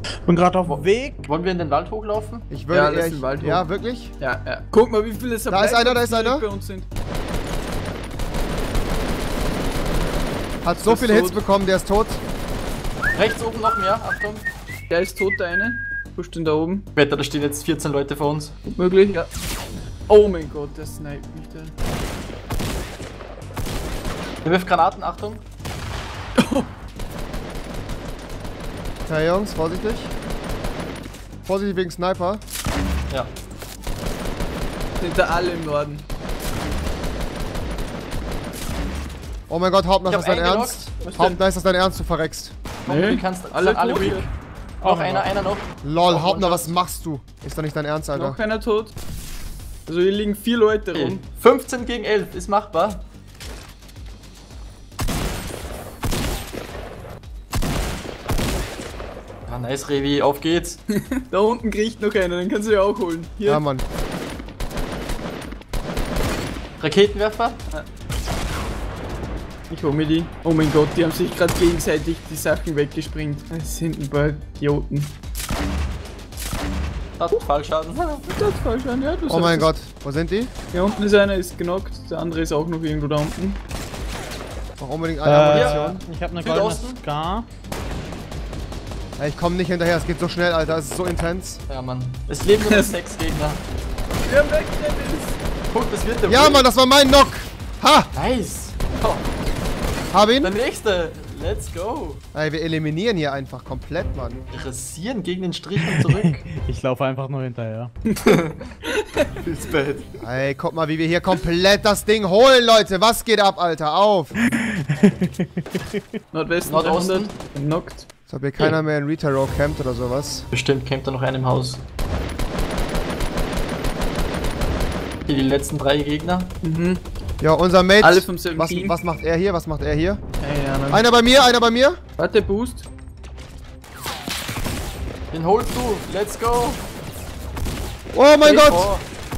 Bin gerade auf dem Weg. Wollen wir in den Wald hochlaufen? Ich würde Ja, eher. den Wald hoch. ja, wirklich? Ja, ja. Guck mal, wie viele Da ist einer, da ist einer. bei uns sind. Hat so viele Hits tot. bekommen, der ist tot. Rechts oben noch mehr. Achtung. Der ist tot, der eine. Pusht den da oben. Wetter, da stehen jetzt 14 Leute vor uns. Gut möglich, ja. Oh mein Gott, der sniped mich da. Der wirft Granaten, Achtung. Ja, Jungs, vorsichtig. Vorsichtig wegen Sniper. Ja. Sind da alle im Norden. Oh mein Gott, Hauptmann, Ich ist das dein. Ernst? Hauptmann, ist das dein Ernst? Du verreckst. Nee, du kannst alle sind alle tot. weak. Noch einer, einer noch. Lol, Hauptmann, One-Shots. was machst du? Ist doch nicht dein Ernst, Alter. Noch keiner tot. Also hier liegen vier Leute Okay. rum. 15 gegen 11 ist machbar. Ah, nice, Revi, auf geht's. Da unten kriecht noch einer, den kannst du ja auch holen. Hier. Ja, Mann. Raketenwerfer? Ich hol mir die. Oh mein Gott, die haben sich gerade gegenseitig die Sachen weggespringt. Das sind ein paar Idioten. Hat Fallschaden. Das falsch an, ja, du Oh mein es. Gott. Wo sind die? Hier unten ist einer, ist genockt. Der andere ist auch noch irgendwo da unten. Noch unbedingt eine Äh, Ammunition. ich habe eine goldene. Scar. Ich komme nicht hinterher, es geht so schnell, Alter. Es ist so intens. Ja, Mann. Es leben nur sechs Gegner. Wir haben ist. Guck, das wird der Ja. Mann, das war mein Knock. Ha! Nice. Oh, Hab ihn. der nächste. Let's go. Ey, wir eliminieren hier einfach komplett, Mann. Rasieren gegen den Strich und zurück. Ich laufe einfach nur hinterher. Ist bad. Ey, guck mal, wie wir hier komplett das Ding holen, Leute. Was geht ab, Alter? Auf. Nordwesten Nordosten. 300. Knockt. Als ob hier keiner mehr in Retail Row campt oder sowas. Bestimmt campt da noch einer im Haus. Hier die letzten drei Gegner. Ja, unser Mate. Alle vom selben was, Team. was macht er hier? Was macht er hier? Keine Ahnung. Einer bei mir, einer bei mir. Warte, Boost. Den holst du. Let's go. Oh mein Gott. vor.